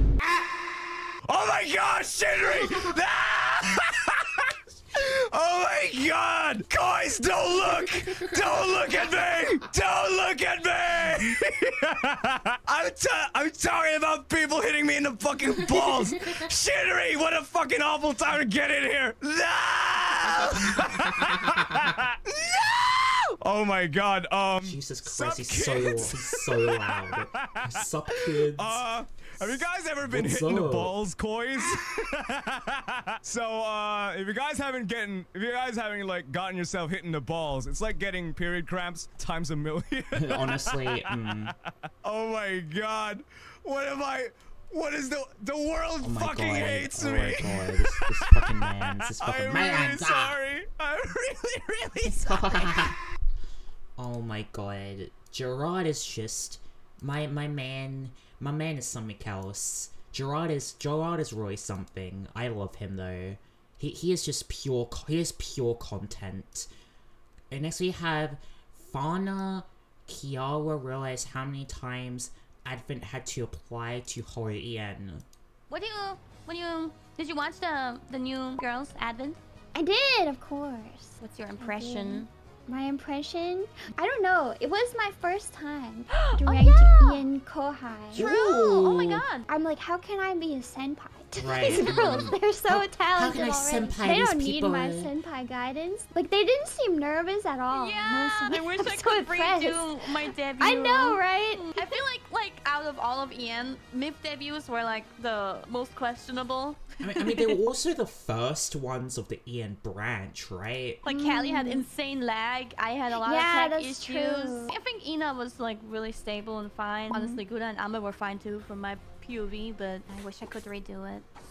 Oh my gosh, Shinri! Ah! oh my god! Guys, don't look! Don't look at me! Don't look at me! I'm, I'm talking about people hitting me in the fucking balls! Shinri, what a fucking awful time to get in here! No! no! Oh my god, um. Jesus Christ, he's so he's so loud. Sup, kids? Uh, have you guys ever been What's hit in the balls, coys? so, uh, if you guys haven't getting, if you guys haven't like gotten yourself hitting the balls, it's like getting period cramps times a million. Honestly, mm, oh my god, what am I? What is the the world oh fucking god, hates oh me? my god, this, this fucking man, this fucking I'm man. really ah. sorry. I'm really, really sorry. oh my god, Jurard is just my my man. My man is something else. Jurard is Jurard is really something. I love him though. He he is just pure. He is pure content. And next we have Fauna Kiara realized how many times Advent had to apply to Holo EN. What do you? What do you? Did you watch the the new Girls Advent? I did, of course. What's your impression? My impression? I don't know. It was my first time Oh, yeah. EN Kohai. True. Oh my god. I'm like, how can I be a senpai to Right. these girls? Mm. They're so How- how talented can I already. senpai they don't need my people? senpai guidance. Like they didn't seem nervous at all. Yeah, most of I them. wish I'm I so could impressed. redo my debut. I know, right? Mm. I feel like like out of all of EN, Myth debuts were like the most questionable. I mean, I mean, they were also the first ones of the EN branch, right? Like Calli had mm. insane lag. I had a lot Yeah, of tech that's issues. true. I think Ina was like really stable and fine. Mm-hmm. Honestly, Gura and Amba were fine too from my POV, but I wish I could redo it.